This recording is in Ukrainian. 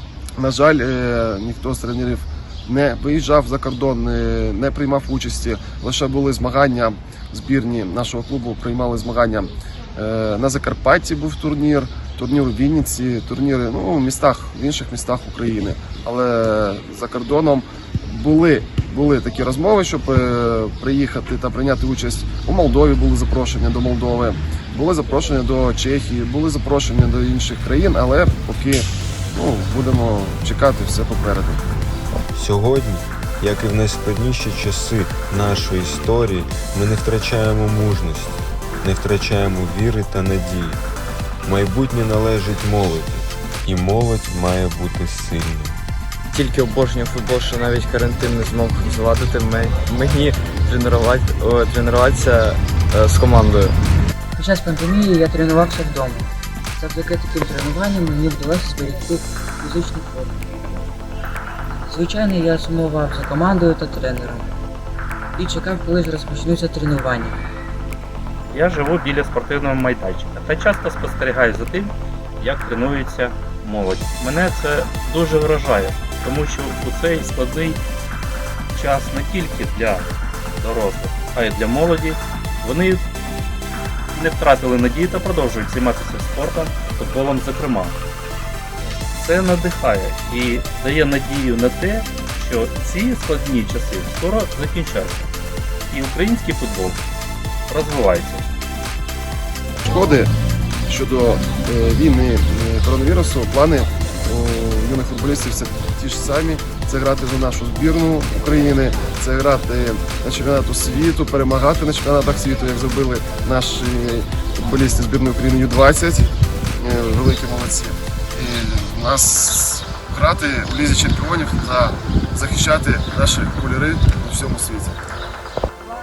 на жаль, е, ніхто з тренерів не виїжджав за кордон, не, приймав участі. Лише були змагання збірні нашого клубу, приймали змагання Е, На Закарпатті був турнір, турнір у Вінниці, турніри ну, в містах, в інших містах України. Але за кордоном були, були такі розмови, щоб приїхати та прийняти участь у Молдові. Були запрошення до Молдови, були запрошення до Чехії, були запрошення до інших країн, але поки ну, будемо чекати все попереду. Сьогодні, як і в найскладніші часи нашої історії, ми не втрачаємо мужності, не втрачаємо віри та надії. Майбутнє належить молоді, і молодь має бути сильною. тільки обожнюю футбол, що навіть карантин не змог завадити мені тренуватися е, з командою. Під час пандемії я тренувався вдома. Завдяки таким тренуванням мені вдалося зберегти фізичну форму. Звичайно, я сумував за командою та тренером і чекав, коли ж розпочнуться тренування. Я живу біля спортивного майданчика та часто спостерігаю за тим, як тренується молодь. Мене це дуже вражає, тому що у цей складний час не тільки для дорослих, а й для молоді. Вони не втратили надії та продовжують займатися спортом, футболом зокрема. Це надихає і дає надію на те, що ці складні часи скоро закінчаться. І український футбол розвивається. шкоди щодо е, війни е, коронавірусу, плани у юних футболістів все ті ж самі. Це грати за нашу збірну України, це грати на чемпіонату світу, перемагати на чемпіонатах світу, як зробили наші футболісти збірної України Ю-20. Е, Великі молодці. І нас грати у лізі чемпіонів та захищати наші кольори у всьому світі.